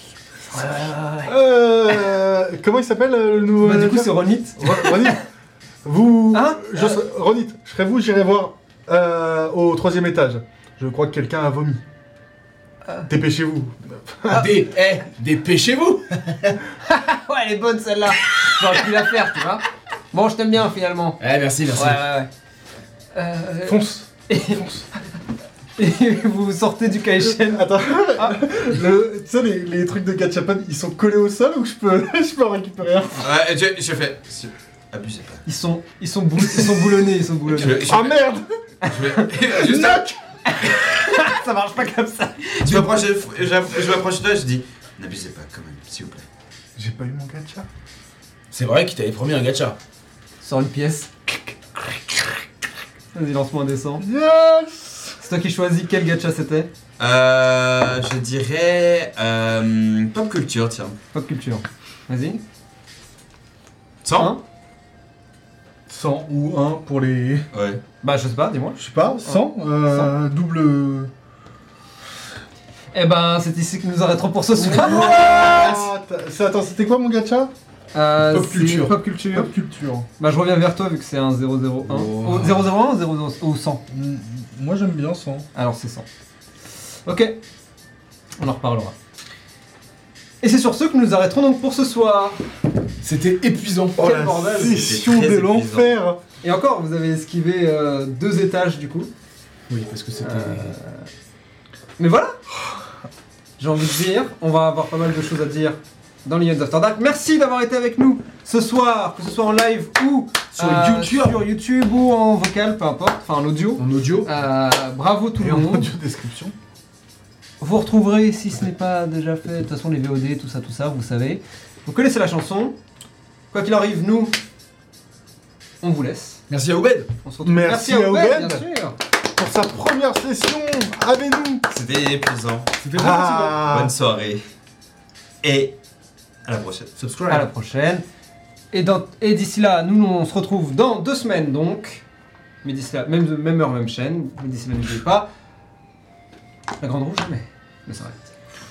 Ouais, ouais, ouais, ouais. Euh, comment il s'appelle euh, le nouveau Bah, du coup, manager c'est Ronit. Ro- Ronit, vous. Hein je serai- Ronit, je serai vous, j'irai voir euh, au troisième étage. Je crois que quelqu'un a vomi. Ah. Dépêchez-vous. Dé- eh, dépêchez-vous Ouais, Oh, elle est bonne celle-là J'aurais pu la faire, tu vois. Bon, je t'aime bien finalement. Eh, merci, Ouais, merci. ouais, ouais. Euh, Fonce. et vous sortez du Kaishen. Attends. Le- tu sais, les, les trucs de Gatchapan, ils sont collés au sol ou je peux, je peux en récupérer un Ouais, je, je fais. je- Abusez pas. Ils sont, ils sont, Ah, bou- ils sont boulonnés, ils sont Je, boulonnés. je- Ah merde je- juste, Knock ça marche pas comme ça. Je m'approche de je- je m'approche de toi, je dis N'abusez pas quand même, s'il vous plaît. J'ai pas eu mon gacha. C'est vrai qu'il t'avait promis un gacha. Sors une pièce. Vas-y, lance-moi un dessin. Yes C'est toi qui choisis quel gacha c'était Euh, je dirais. Euh, pop culture, tiens. Pop culture. Vas-y. 100 100 ou 1 pour les. Hein Ouais. Bah, je sais pas, dis-moi. Je sais pas, 100 euh, Double. Eh ben, c'est ici que nous arrêterons pour ce soir. Ah, t'as- c'est- Attends, c'était quoi mon gacha Euh, Pop c'est culture. Pop culture. Pop culture. Bah, je reviens vers toi vu que c'est un 001. Oh. Oh, 001 ou 00 ou 100 Mm, Moi j'aime bien 100. Alors, c'est 100. Ok. On en reparlera. Et c'est sur ce que nous arrêterons donc pour ce soir. C'était épuisant. Oh Quel la bordel. session C'était de très épuisant. l'enfer Et encore, vous avez esquivé euh, deux étages du coup. Oui, parce que c'était. Euh, Mais voilà J'ai envie de dire, on va avoir pas mal de choses à dire dans Lions After Dark. Merci d'avoir été avec nous ce soir, que ce soit en live ou euh, Sur YouTube. sur YouTube ou en vocal, peu importe, enfin en audio. En audio. Euh, bravo tout Et le en monde. audio description. Vous retrouverez, si ce n'est pas déjà fait, de toute façon les VOD, tout ça, tout ça, vous savez. Vous connaissez la chanson. Quoi qu'il arrive, nous, on vous laisse. Merci à Obed. On se retrouve. Merci à Owen, Owen. bien sûr. Pour sa première session avec nous C'était épuisant. C'était vraiment Ah Bonne soirée. Et à la prochaine. Subscribe. à la prochaine. Et, dans- et d'ici là, nous, on se retrouve dans deux semaines donc. Mais d'ici là, même, même heure, même chaîne. Mais d'ici là, n'oubliez pas. La grande roue, jamais. Mais ça reste.